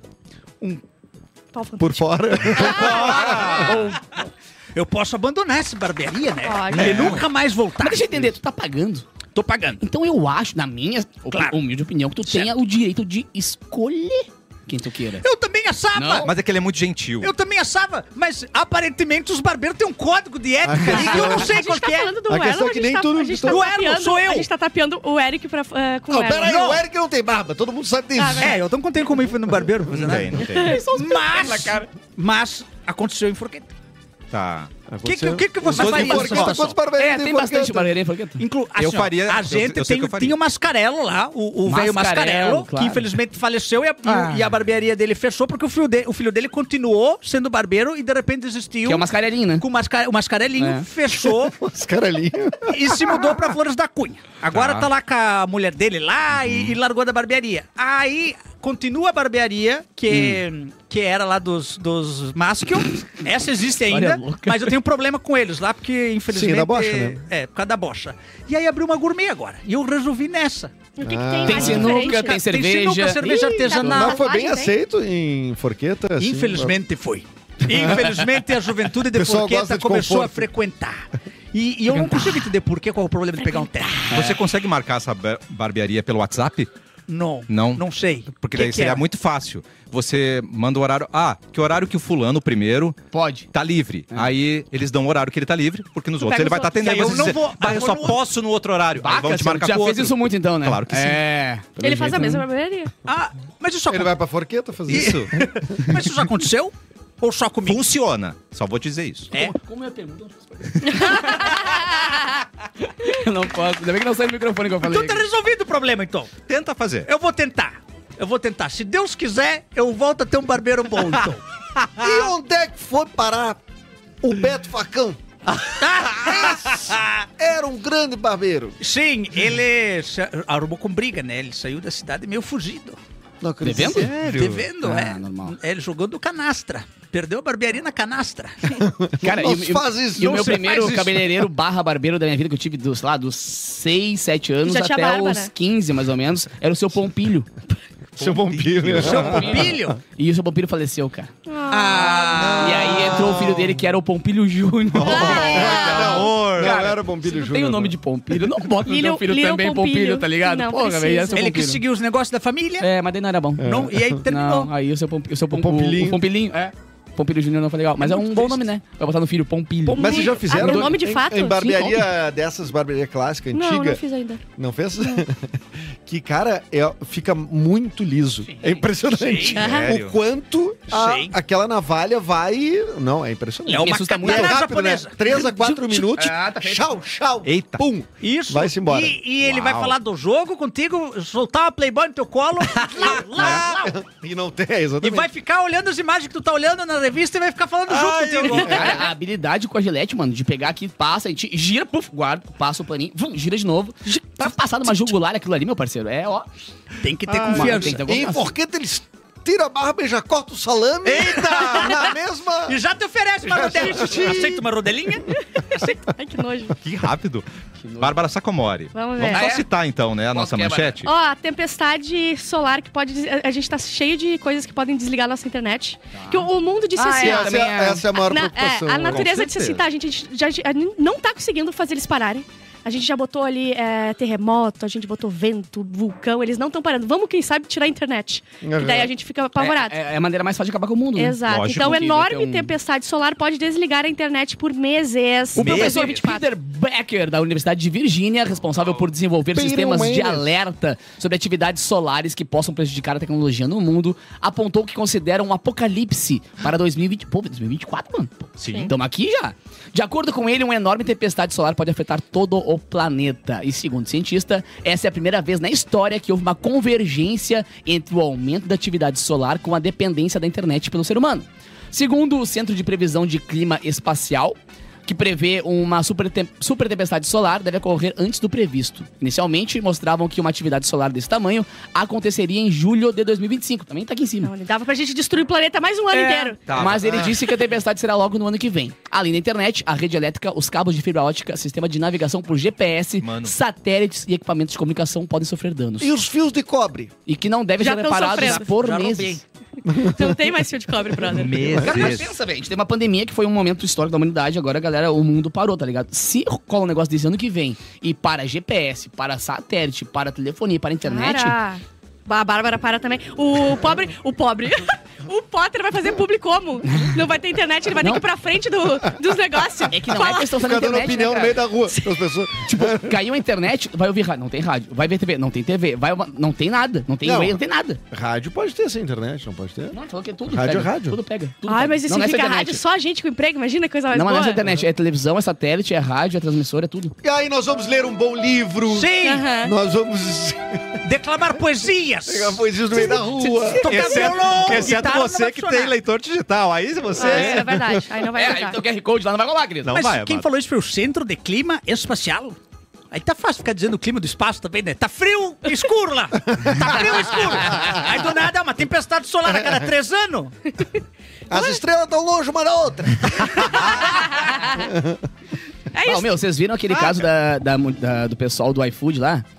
Pau fantástico. por fora. Eu posso abandonar essa barbearia, né? Pode. E nunca mais voltar. É. Mas deixa eu entender, tu tá pagando. Tô pagando. Então eu acho, na minha opi- Claro. humilde opinião, que tu Certo. tenha o direito de escolher quem tu queira. Eu também assava. Não. Mas é que ele é muito gentil. Eu também assava, mas aparentemente os barbeiros têm um código de ética Ah. ali que eu não a sei gente qual tá que é. falando do A questão Erlon, é que a nem gente tudo- tá, a gente tá tudo- O Erlon, tapeando, sou eu. A gente tá tapeando o Eric pra, eh, com o Não, Erlon. peraí, Não. o Eric não tem barba. Todo mundo sabe disso. Ah, vai. É, eu não contei como ir foi no barbeiro. Não tem, não tem. Mas, mas aconteceu em Forqueta. Tá. O que, que, o que, que Os você dois faria tem nessa forqueta, quantos situação? barbeiros É, tem bastante forqueta? barbeiro, hein, Forqueta? Inclu assim, Eu ó, faria- A eu- gente eu sei tem, o que eu faria. tinha o Mascarello lá, o, o velho Mascarello, Mascarello, claro. que infelizmente faleceu e a, e o- Ah. e a barbearia dele fechou porque o filho, de- o filho dele continuou sendo barbeiro e de repente desistiu. Que é uma mascarelinha, né? Com o masca- o Mascarellinho É. fechou Os caralhinhos. e se mudou pra Flores da Cunha. Agora Tá. tá, lá com a mulher dele lá Hum. e, e largou da barbearia. Aí continua a barbearia, que, Hum. que era lá dos, dos Maschio. Essa existe História ainda, louca. mas eu tenho um problema com eles lá, porque infelizmente... Sim, da bocha, né? É, por causa da bocha. E aí abriu uma gourmet agora. E eu resolvi nessa. O que, que Ah. tem Tem mais sinuca, diferente? tem cerveja. sinuca, cerveja Ih, artesanal. Mas foi bem Massagem, aceito em forqueta? assim, Infelizmente foi. Infelizmente a juventude de Pessoal Porqueta gosta de começou a conforto. frequentar. E, e eu não consigo entender por que qual é o problema de pegar um teto. Você consegue marcar essa bar- barbearia pelo WhatsApp? Não. Não. Não sei. Porque Que daí que seria é? muito fácil. Você manda o horário. Ah, que horário que o fulano primeiro Pode. É. tá livre. Aí eles dão o horário que ele tá livre, porque nos Tu outros ele pega os vai estar outros. atendendo. E aí eu Mas não você- vou- Ah, eu eu só vou no posso no outro horário. Aí Baca, vão te marcar já pro fez outro. isso muito então, né? Claro que sim. É. Ele faz a jeito, né? mesma barbearia. Ah, mas isso, Ele acon- vai pra forqueta fazer isso? Isso. mas isso já aconteceu? Ou só comigo? Funciona. Só vou te dizer isso. É. Como é a pergunta? eu não posso. Ainda bem que não sai do microfone que eu falei. Então tá resolvido o problema, então. Tenta fazer. É Eu vou tentar. Eu vou tentar. Se Deus quiser, eu volto a ter um barbeiro bom, então. E onde é que foi parar o Beto Facão? Esse era um grande barbeiro. Sim, ele se arrumou com briga, né? Ele saiu da cidade meio fugido. Não acredito. Devendo? Devendo, Ah, é. normal. Ele jogando canastra. Perdeu a barbearia na canastra. Cara, Não e- se e- faz isso, e o não meu se primeiro faz isso. cabeleireiro barra barbeiro da minha vida que eu tive, dos, sei lá, dos 6, 7 anos Já tinha até barba, os né? 15, mais ou menos, era o seu Pompilho. Seu Pompilho. Seu Pompilho? E o seu Pompilho faleceu, cara. Ah, E aí entrou o filho dele, que era o Pompilho Júnior. É, Não Cara, era o Pompilho Não Júnior. tem o nome de Pompilho. Não bota no Little- teu filho Little também Pompilho, Pompilho. tá ligado? Não Porra, precisa. velho, é seu ele quis Pompilho. seguir os negócios da família. É, mas daí não era bom. Não, e aí terminou. É Não, aí o seu Pompilho. O, seu Pomp- o- Pompilinho. o Pompilinho, é. Pompilho Júnior não foi legal. Mas é um bom nome, né? Vai botar no filho, Pompilho. Pompilho. Mas vocês já fizeram? Ah, meu nome de em, fato? Em Sim, barbearia dessas, barbearia clássica, antiga. Não, não fiz ainda. Não fez? que, cara, é- fica muito liso. É impressionante. Sério? O quanto a- Sim. aquasaquela navalha vai. Não, é impressionante. É uma assusta muito. canastra Muito rápido, né? japonesa. 3 a 4 minutos. Ah, tá feito. Tchau, tchau. Eita. Pum. Isso. Vai-se embora. E, e ele vai Uau. falar do jogo contigo, soltar a Playboy no teu colo lá, lá, lá, E não tem, é exatamente. Ah, e vai ficar olhando as imagens que tu tá olhando na revista e vai ficar falando junto contigo. Cara, a habilidade com a gilete, mano, de pegar aqui, passa, a gente gira, puf, guarda, passa o paninho, vum, gira de novo. Tá passado uma jugular aquilo ali, meu parceiro. É, ó. Tem que ter Mano, tem que ter confiança. E em confiança. Forqueta eles tira a barba e já corta o salame. Eita! Na mesma. E já te oferece uma rodelinha. Aceita uma rodelinha? Ai, que nojo. Que rápido. Bárbara Sacomori. Vamos ver. Vamos Ah, só é? citar, então, né, a Posso nossa quebrar? manchete. Ó, a tempestade solar que pode. des- A gente tá cheio de coisas que podem desligar nossa internet. Que o, o mundo disse Ah, assim, é, ó. Essa, também é, é- essa é a maior Na- é, preocupação. a né? natureza Com disse assim, certeza. tá, a gente, a gente já, a gente não tá conseguindo fazer eles pararem. A gente já botou ali é, terremoto, a gente botou vento, vulcão, eles não estão parando. Vamos, quem sabe, tirar a internet. É Que daí a gente fica apavorado. É, é- é a maneira mais fácil de acabar com o mundo. né? Exato. Lógico então, que vai enorme ter um- tempestade solar pode desligar a internet por meses. O professor 2024. Peter Becker, da Universidade de Virgínia, responsável por desenvolver Peter sistemas de Wayne. alerta sobre atividades solares que possam prejudicar a tecnologia no mundo, apontou que considera um apocalipse para 2020. Pô, 2024, mano. Sim. Estamos aqui já. De acordo com ele, uma enorme tempestade solar pode afetar todo o planeta. E segundo o cientista, essa é a primeira vez na história que houve uma convergência entre o aumento da atividade solar com a dependência da internet pelo ser humano. Segundo o Centro de Previsão de Clima Espacial, que prevê uma super, tem- super tempestade solar deve ocorrer antes do previsto. Inicialmente, mostravam que uma atividade solar desse tamanho aconteceria em julho de 2025. Também tá aqui em cima. Não, dava pra gente destruir o planeta mais um ano É. inteiro. Tá, Mas ele disse que a tempestade será logo no ano que vem. Além da internet, a rede elétrica, os cabos de fibra ótica, sistema de navegação por GPS, Mano. satélites e equipamentos de comunicação podem sofrer danos. E os fios de cobre? E que não devem Já ser tão reparados sofrendo. por Já roubei. meses. Não Então, tem mais fio de cobre, brother. Cara, mas Meses. pensa, velho. A gente teve uma pandemia que foi um momento histórico da humanidade. Agora, galera, o mundo parou, tá ligado? Se cola um negócio desse ano que vem e para GPS, para satélite, para telefonia, para internet. Para. A Bárbara para também. O pobre. O pobre. O Potter vai fazer público como? Não vai ter internet, ele vai ter Não. que ir pra frente do- dos negócios. É que não é questão só da Fica internet, dando né, opinião no cara? meio da rua. As pessoas. Tipo, Caiu a internet, vai ouvir rádio. Não tem rádio. Vai ver TV. Não tem TV. Vai, uma- não tem nada. Não tem Não. e-mail, não tem nada. rádio pode ter sem internet, não pode ter? Não, falou que é tudo. Rádio pega, é rádio. Tudo pega. Tudo Ai, pega. mas não isso é só fica internet. rádio só a gente com emprego? Imagina que coisa mais Não, mas boa. não é só internet. É televisão, é satélite, é rádio, é transmissora, é tudo. E aí nós vamos ler um bom livro. Sim! Aham. É. Nós vamos Declamar poesias! pegar poesias É, no meio da rua. Tocar Exceto, violão! exceto guitarra não vai você que tem funcionar. leitor digital. Aí você. É, é verdade. Aí não vai É, entrar. então o QR Code lá não vai rolar, querido. Não Mas vai, quem Amado. falou isso foi o Centro de Clima Espacial. Aí tá fácil ficar dizendo o clima do espaço também, né? Tá frio, escuro lá. Tá frio, escuro. Aí do nada é uma tempestade solar a cada três anos. As estrelas estão longe uma da outra. É Ah, isso. meu, vocês viram aquele caso da, da mu- da- do pessoal do iFood lá?